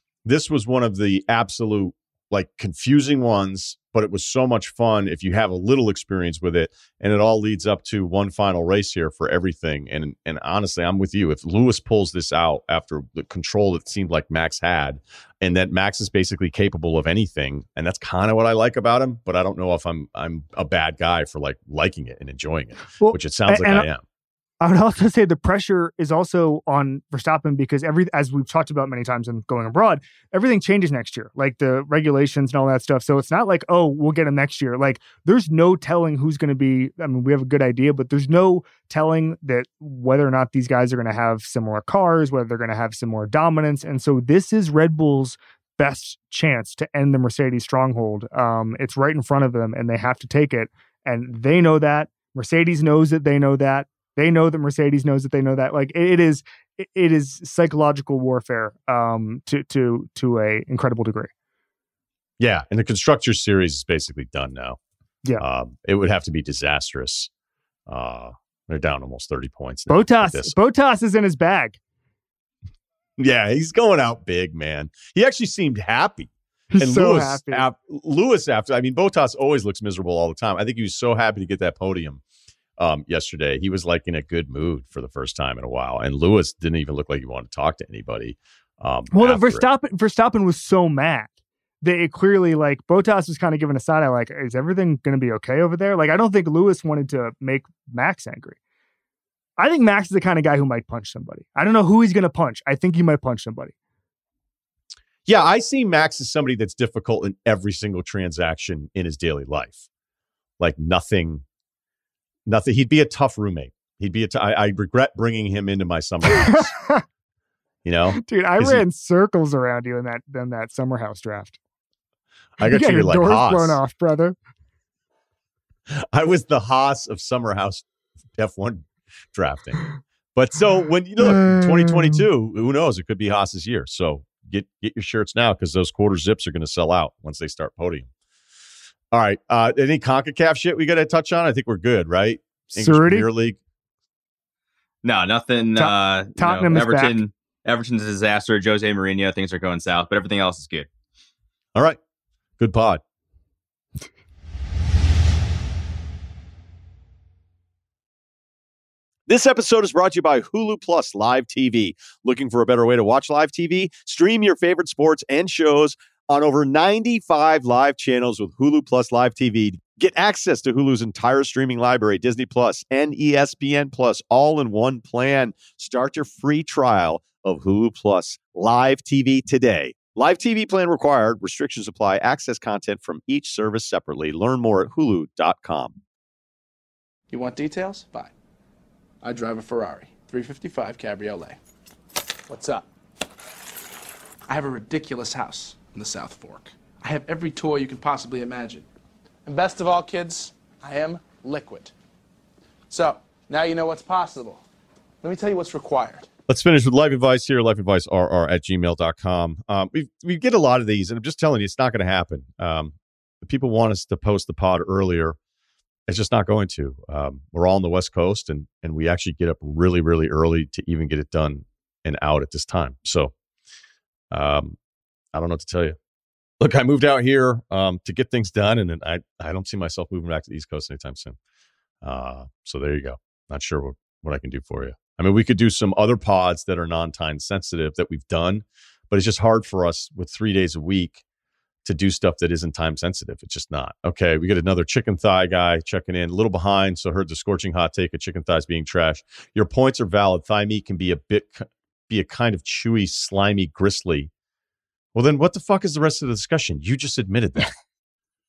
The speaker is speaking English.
this was one of the absolute like confusing ones, but it was so much fun if you have a little experience with it. And it all leads up to one final race here for everything. And and honestly, I'm with you. If Lewis pulls this out after the control that seemed like Max had, and that Max is basically capable of anything, and that's kind of what I like about him. But I don't know if I'm I'm a bad guy for like liking it and enjoying it, well, which it sounds like I am. I would also say the pressure is also on Verstappen because every, as we've talked about many times in going abroad, everything changes next year, like the regulations and all that stuff. So it's not like, oh, we'll get him next year. Like there's no telling who's going to be. I mean, we have a good idea, but there's no telling that whether or not these guys are going to have similar cars, whether they're going to have similar dominance. And so this is Red Bull's best chance to end the Mercedes stronghold. Um, it's right in front of them, and they have to take it. And they know that. Mercedes knows that they know that. They know that Mercedes knows that they know that. Like it is, it is psychological warfare um, to to to a incredible degree. Yeah, and the constructor series is basically done now. Yeah, um, it would have to be disastrous. Uh, they're down almost thirty points. Bottas, Bottas is in his bag. Yeah, he's going out big, man. He actually seemed happy. He's and so Lewis, happy. Ap- Lewis, after I mean, Bottas always looks miserable all the time. I think he was so happy to get that podium um, yesterday. He was like in a good mood for the first time in a while, and Lewis didn't even look like he wanted to talk to anybody. Um, well, Verstappen, Verstappen was so mad that it clearly like Bottas was kind of giving a side eye, like, is everything going to be okay over there? Like, I don't think Lewis wanted to make Max angry. I think Max is the kind of guy who might punch somebody. I don't know who he's going to punch. I think he might punch somebody. Yeah, I see Max as somebody that's difficult in every single transaction in his daily life. Like nothing nothing. He'd be a tough roommate. He'd be a. T- I, I regret bringing him into my summer house. you know, dude, I ran he, circles around you in that in that summer house draft. I got you treated like doors Haas. blown off, brother. I was the Haas of summer house F1 drafting. But so when you know 2022, who knows? It could be Haas's year. So get get your shirts now because those quarter zips are going to sell out once they start podium. All right. Uh, any CONCACAF shit we got to touch on? I think we're good, right? English Premier League. No, nothing. uh, Tottenham you know, Everton. Back. Everton's a disaster. Jose Mourinho, things are going south, but everything else is good. All right. Good pod. This episode is brought to you by Hulu Plus Live TV. Looking for a better way to watch live TV? Stream your favorite sports and shows on over 95 live channels with Hulu Plus Live TV. Get access to Hulu's entire streaming library, Disney Plus and ESPN Plus, all in one plan. Start your free trial of Hulu Plus Live TV today. Live TV plan required. Restrictions apply. Access content from each service separately. Learn more at hulu.com. You want details? Fine. I drive a Ferrari 355 Cabriolet. What's up? I have a ridiculous house in the South Fork. I have every toy you can possibly imagine. And best of all, kids, I am liquid. So, now you know what's possible. Let me tell you what's required. Let's finish with life advice here, lifeadvicerr at gmail.com. Um, we we get a lot of these, and I'm just telling you, it's not going to happen. Um, people want us to post the pod earlier. It's just not going to. Um, we're all on the West Coast, and and we actually get up really, really early to even get it done and out at this time. So, um, I don't know what to tell you. Look, I moved out here um, to get things done, and I I don't see myself moving back to the East Coast anytime soon. Uh, so there you go. Not sure what, what I can do for you. I mean, we could do some other pods that are non-time sensitive that we've done, but it's just hard for us with three days a week to do stuff that isn't time sensitive. It's just not. Okay, we got another chicken thigh guy checking in, a little behind. So heard the scorching hot take of chicken thighs being trash. Your points are valid. Thigh meat can be a bit, be a kind of chewy, slimy, gristly Well, then what the fuck is the rest of the discussion? You just admitted that.